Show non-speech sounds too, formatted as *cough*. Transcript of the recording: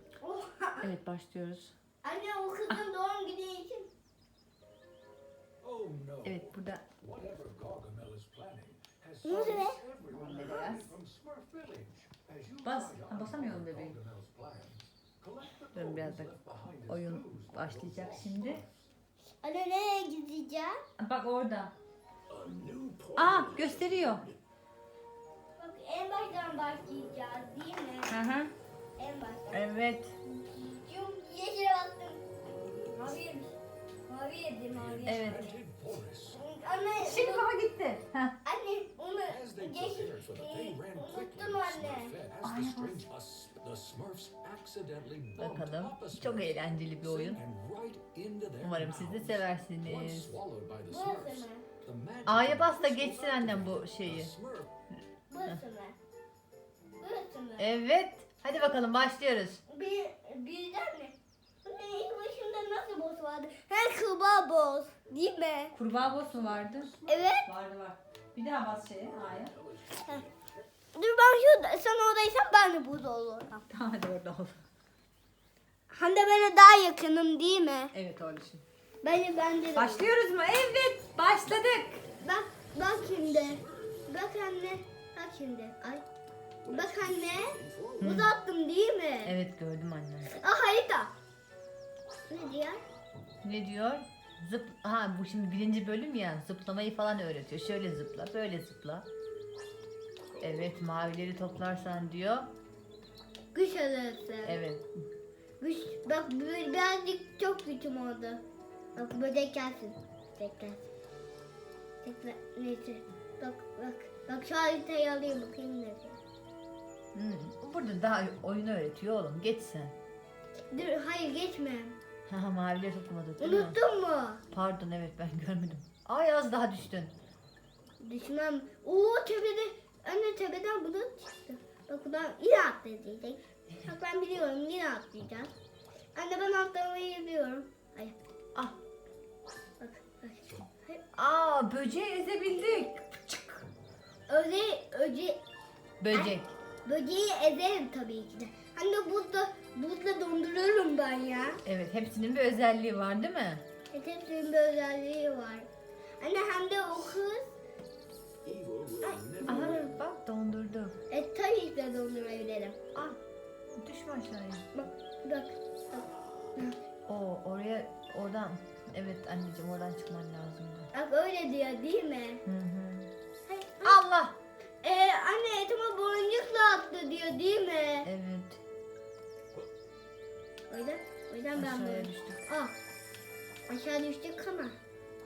Evet başlıyoruz. Anne o kızın doğum günü için. Oh no. Evet burada has Ne Biraz. you Bas. Ha, basamıyorum bebeğim. Durun biraz as oyun başlayacak şimdi. Anne nereye gideceğim? Bak orada. Aa gösteriyor. En baştan başlayacağız değil mi? Hı hı. En baştan. Evet. Yung yeşile bastım. Mavi yemiş. Mavi yedi mavi. Evet. Anne. Şirin baba gitti. Heh. Anne onu yeşil. Unuttum anne. Bumped Bakalım. Çok eğlenceli bir oyun. Umarım siz de seversiniz. A'ya bas da geçsin annem bu şeyi. Burası mı? Burası mı? Evet. Hadi bakalım başlıyoruz. Bir, birden mi? Bunun ilk başında nasıl boss vardı? Her kıba boss. Değil mi? Kurbağa boss mu vardı? Evet. Vardı var. Bir daha bas şeye A'ya. Dur ben şurada, sen oradaysan ben de burada olurum. *laughs* Tamam hadi orada ol. Hem de böyle daha yakınım değil mi? Evet Oğluş'um. Ben, ben de... Başlıyoruz mu? Evet başladık. Bak, bak şimdi. Bak anne. Bak şimdi. Ay. Bak anne. Uzattım değil mi? Evet gördüm anne. Ah harita. Ne diyor? Ne diyor? Zıp ha bu şimdi birinci bölüm ya zıplamayı falan öğretiyor. Şöyle zıpla, böyle zıpla. Evet mavileri toplarsan diyor. Güç arası. Evet. Güç. Bak bir- birazcık çok güçüm oldu. Bak böcek gelsin. Gelsin. Tekrar neyse. Bak bak. Bak şu haritayı alayım bakayım ne diyor. Hmm, Burada daha oyunu öğretiyor oğlum. Geç sen. Dur hayır geçme. *laughs* Ha mavileri toplamadık değil mi? Unuttun mu? Pardon evet ben *laughs* görmedim. Ay az daha düştün. Düşmem. Oo tepede. Anne tepeden bulut çıktı. Bak buradan yine atlayacak. Bak ben biliyorum yine atlayacağım. Anne ben atlamayı biliyorum. Ay. Ah. Bak bak. Aa böceği ezebildik. Öze, öce, Böcek. böceği ezerim tabii ki de. Anne buzla, buzla dondururum ben ya. Evet hepsinin bir özelliği var değil mi? Evet, hepsinin bir özelliği var. Anne hem de o kız. Aha bak dondurdu. E tabii ki de dondurabilirim. Ah düşme aşağıya. Bak bak. bak. O oraya oradan evet anneciğim oradan çıkman lazımdı. Bak öyle diyor değil mi? Hı hı. Attı diyor değil mi? Evet. O yüzden, o yüzden ben Aşağıya böyle. düştük. Aa, aşağı düştük ama.